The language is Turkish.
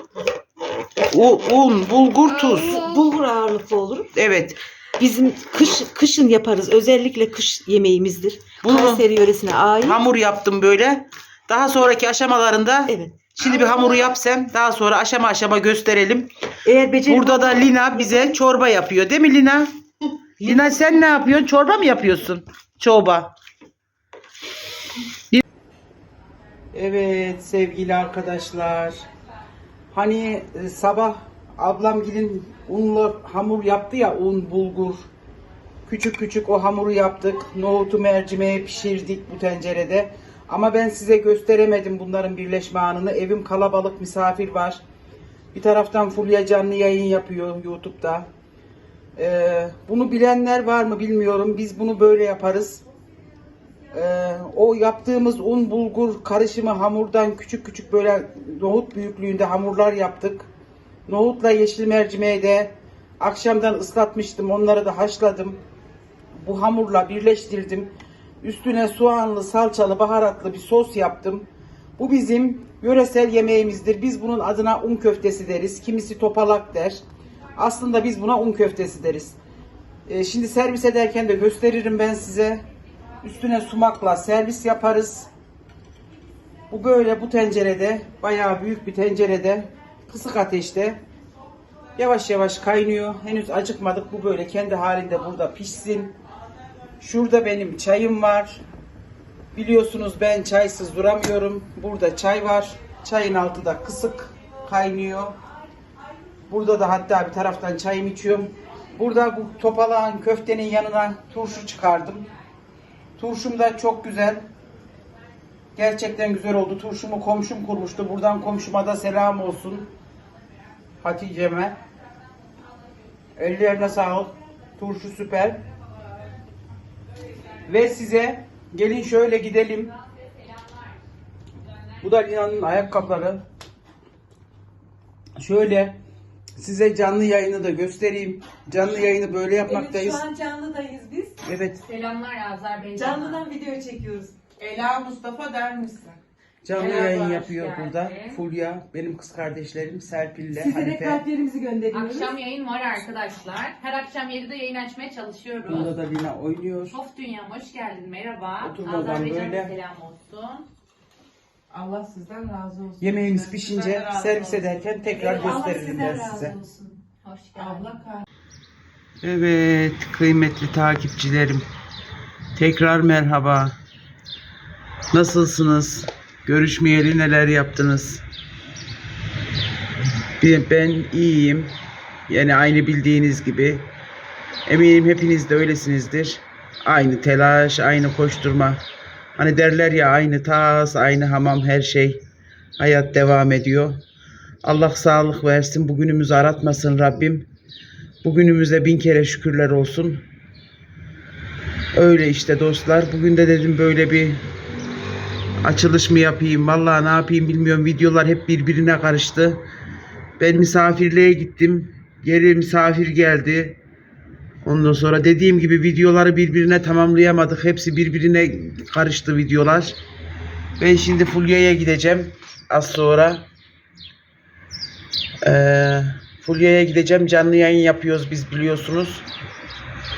U- un, bulgur, tuz. Bulgur ağırlıklı olur. Evet. Bizim kış kışın yaparız. Özellikle kış yemeğimizdir. Bunu- Kayseri yöresine ait. Hamur yaptım böyle. Daha sonraki aşamalarında Evet. Şimdi bir hamuru yapsam daha sonra aşama aşama gösterelim. Eğer beceri Burada da Lina bize çorba yapıyor. Değil mi Lina? Lina sen ne yapıyorsun? Çorba mı yapıyorsun? Çorba. Evet sevgili arkadaşlar. Hani e, sabah ablam gidin unla hamur yaptı ya un bulgur. Küçük küçük o hamuru yaptık. Nohutu mercimeğe pişirdik bu tencerede. Ama ben size gösteremedim bunların birleşme anını. Evim kalabalık misafir var. Bir taraftan Fulya canlı yayın yapıyor YouTube'da. Ee, bunu bilenler var mı bilmiyorum. Biz bunu böyle yaparız. Ee, o yaptığımız un bulgur karışımı hamurdan küçük küçük böyle nohut büyüklüğünde hamurlar yaptık. Nohutla yeşil mercimeği de akşamdan ıslatmıştım. Onları da haşladım. Bu hamurla birleştirdim. Üstüne soğanlı, salçalı, baharatlı bir sos yaptım. Bu bizim yöresel yemeğimizdir. Biz bunun adına un köftesi deriz. Kimisi topalak der. Aslında biz buna un köftesi deriz. Ee, şimdi servis ederken de gösteririm ben size. Üstüne sumakla servis yaparız. Bu böyle bu tencerede, bayağı büyük bir tencerede, kısık ateşte yavaş yavaş kaynıyor. Henüz acıkmadık. Bu böyle kendi halinde burada pişsin. Şurada benim çayım var. Biliyorsunuz ben çaysız duramıyorum. Burada çay var. Çayın altı da kısık kaynıyor. Burada da hatta bir taraftan çayımı içiyorum. Burada bu topalağın köftenin yanına turşu çıkardım. Turşum da çok güzel. Gerçekten güzel oldu. Turşumu komşum kurmuştu. Buradan komşuma da selam olsun. Hatice'me. Ellerine sağlık. Turşu süper. Ve size gelin şöyle gidelim. Bu da Lina'nın ayakkabıları. Şöyle size canlı yayını da göstereyim. Canlı yayını böyle yapmaktayız. Evet şu an canlıdayız biz. Evet. Selamlar Azerbaycan'a. Canlıdan video çekiyoruz. Ela Mustafa der misin? Canlı Merhaba, yayın hoş yapıyor geldin. burada. Fulya, benim kız kardeşlerim Serpil'le Size de Hanife. kalplerimizi gönderiyoruz. Akşam yayın var arkadaşlar. Her akşam 7'de yayın açmaya çalışıyoruz. Burada da Lina oynuyor. Of Dünyam hoş geldin merhaba. Oturmadan Azerbaycan'a böyle. selam olsun. Allah sizden razı olsun. Yemeğimiz Sizden pişince razı servis olsun. ederken tekrar Allah gösteririm sizden ben razı size. olsun. Hoş geldin. Abla kay. Evet kıymetli takipçilerim. Tekrar merhaba. Nasılsınız? Görüşmeyeli neler yaptınız? Ben iyiyim. Yani aynı bildiğiniz gibi. Eminim hepiniz de öylesinizdir. Aynı telaş, aynı koşturma. Hani derler ya aynı tas, aynı hamam her şey. Hayat devam ediyor. Allah sağlık versin. Bugünümüzü aratmasın Rabbim. Bugünümüze bin kere şükürler olsun. Öyle işte dostlar. Bugün de dedim böyle bir açılış mı yapayım? Vallahi ne yapayım bilmiyorum. Videolar hep birbirine karıştı. Ben misafirliğe gittim. Geri misafir geldi. Ondan sonra dediğim gibi videoları birbirine tamamlayamadık. Hepsi birbirine karıştı videolar. Ben şimdi Fulya'ya gideceğim. Az sonra. Ee, Fulya'ya gideceğim. Canlı yayın yapıyoruz biz biliyorsunuz.